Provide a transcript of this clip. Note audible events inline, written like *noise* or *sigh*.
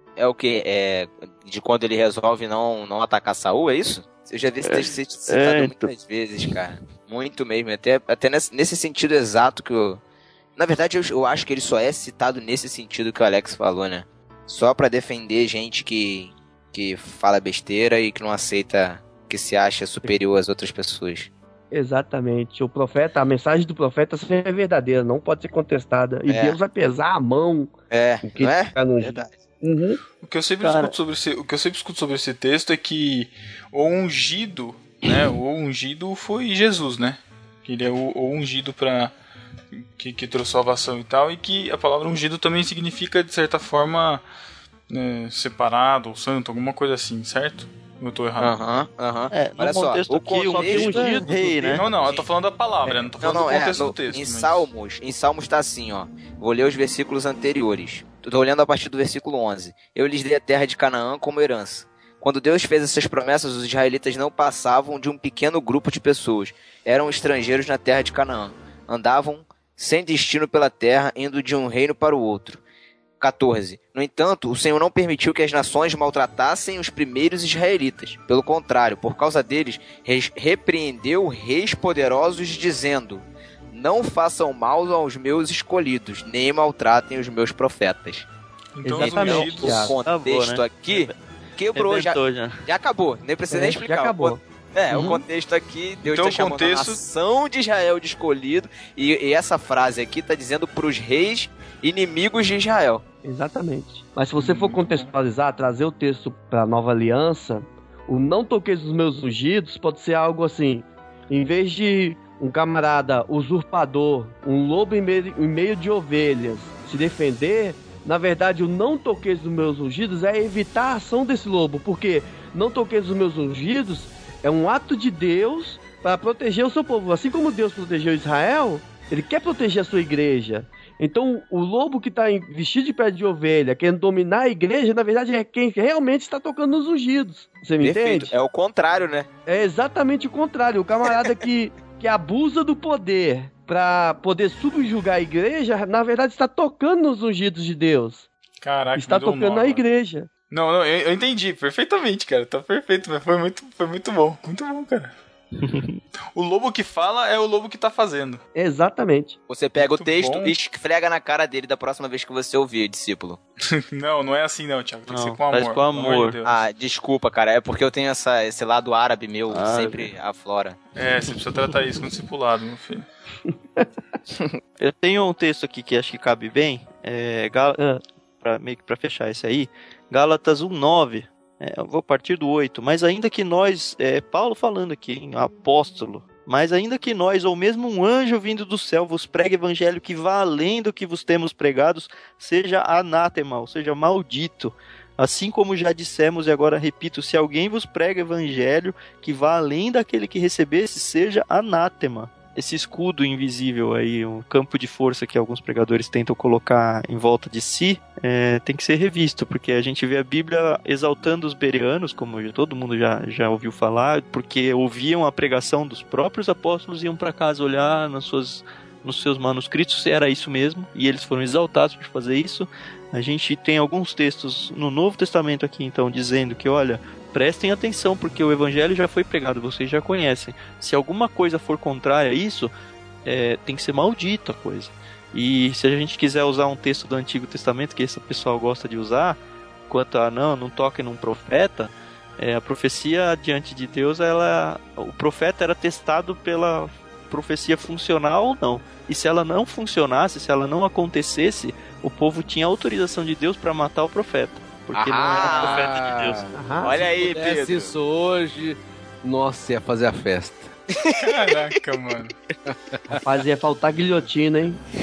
É o que? É de quando ele resolve não, não atacar Saul, é isso? Eu já vi esse texto ser citado é, então. muitas vezes, cara. Muito mesmo. Até, até nesse, nesse sentido exato que eu. Na verdade, eu, eu acho que ele só é citado nesse sentido que o Alex falou, né? Só pra defender gente que, que fala besteira e que não aceita, que se acha superior às outras pessoas. Exatamente. O profeta, a mensagem do profeta sempre é verdadeira, não pode ser contestada. E É. Deus vai pesar a mão. É, não é? Verdade. Uhum. O que eu sempre Cara. escuto sobre esse, o que eu sempre escuto sobre esse texto é que o ungido, né? O ungido foi Jesus, né? Que ele é o, o ungido para que, que trouxe salvação e tal, e que a palavra ungido também significa de certa forma né, separado ou santo, alguma coisa assim, certo? Eu tô errado. Aham, aham. É, Olha só, contexto o aqui, o ungido é rei, né? Não, não, eu tô falando da palavra, não tô Não, falando não, do é. contexto no- do texto. em mas- Salmos, em Salmos tá assim, ó. Vou ler os versículos anteriores. Tô olhando a partir do versículo 11. Eu lhes dei a terra de Canaã como herança. Quando Deus fez essas promessas, os israelitas não passavam de um pequeno grupo de pessoas. Eram estrangeiros na terra de Canaã. Andavam sem destino pela terra, indo de um reino para o outro. 14. No entanto, o Senhor não permitiu que as nações maltratassem os primeiros israelitas. Pelo contrário, por causa deles, repreendeu reis poderosos, dizendo: Não façam mal aos meus escolhidos, nem maltratem os meus profetas. Então, Exatamente. O contexto Acabou, né? aqui quebrou, já, Rebentou já. já acabou, nem precisa nem É, explicar. já acabou. É, Uhum. o contexto aqui, Deus Então, o chamando contexto- a nação de Israel de escolhido, e, e essa frase aqui está dizendo para os reis inimigos de Israel. Exatamente. Mas se você for contextualizar, trazer o texto para a nova aliança, o não toqueis os meus ungidos pode ser algo assim: em vez de um camarada usurpador, um lobo em meio, em meio de ovelhas, se defender, na verdade o não toqueis os meus ungidos é evitar a ação desse lobo, porque não toqueis os meus ungidos é um ato de Deus para proteger o seu povo. Assim como Deus protegeu Israel, ele quer proteger a sua igreja. Então, o lobo que está vestido de pele de ovelha, querendo dominar a igreja, na verdade é quem realmente está tocando nos ungidos. Você me Perfeito. entende? É o contrário, né? É exatamente o contrário. O camarada que, que abusa do poder para poder subjugar a igreja, na verdade está tocando nos ungidos de Deus. Caraca, está tocando nó na igreja. Não, não, eu, eu entendi perfeitamente, cara. Tá perfeito, mas foi muito, foi muito bom. Muito bom, cara. O lobo que fala é o lobo que tá fazendo. Exatamente. Você pega Muito o texto bom. e esfrega na cara dele da próxima vez que você ouvir, discípulo. *laughs* não, não é assim não, Thiago. Tem que Não, ser com amor. faz com amor amor. de. Ah, desculpa, cara. É porque eu tenho essa, esse lado árabe meu, Ah, sempre aflora. É, você precisa tratar isso com discipulado, meu filho. *laughs* Eu tenho um texto aqui que acho que cabe bem, é, Gal- Ah. pra, meio que para fechar esse aí, Gálatas 1:9. É, eu vou partir do 8, mas ainda que nós, é, Paulo falando aqui, hein, apóstolo, mas ainda que nós, ou mesmo um anjo vindo do céu, vos pregue evangelho que vá além do que vos temos pregados, seja anátema, ou seja, maldito. Assim como já dissemos e agora repito, se alguém vos prega evangelho que vá além daquele que recebesse, seja anátema esse escudo invisível aí, um campo de força que alguns pregadores tentam colocar em volta de si, é, tem que ser revisto, porque a gente vê a Bíblia exaltando os bereanos, como todo mundo já, já ouviu falar, porque ouviam a pregação dos próprios apóstolos e iam para casa olhar nas suas, nos seus manuscritos se era isso mesmo, e eles foram exaltados por fazer isso. A gente tem alguns textos no Novo Testamento aqui, então, dizendo que, olha, prestem atenção, porque o evangelho já foi pregado, vocês já conhecem. Se alguma coisa for contrária a isso, é, tem que ser maldito a coisa. E se a gente quiser usar um texto do Antigo Testamento, que esse pessoal gosta de usar, quanto a não, não toquem num profeta, é, a profecia diante de Deus, ela, o profeta era testado pela profecia funcional ou não. E se ela não funcionasse, se ela não acontecesse, o povo tinha autorização de Deus para matar o profeta. Porque não Ah. era profeta de Deus. Aham. Olha aí, Pedro. isso hoje, nossa, ia fazer a festa. Caraca, *laughs* mano. Rapaz, ia faltar guilhotina, hein?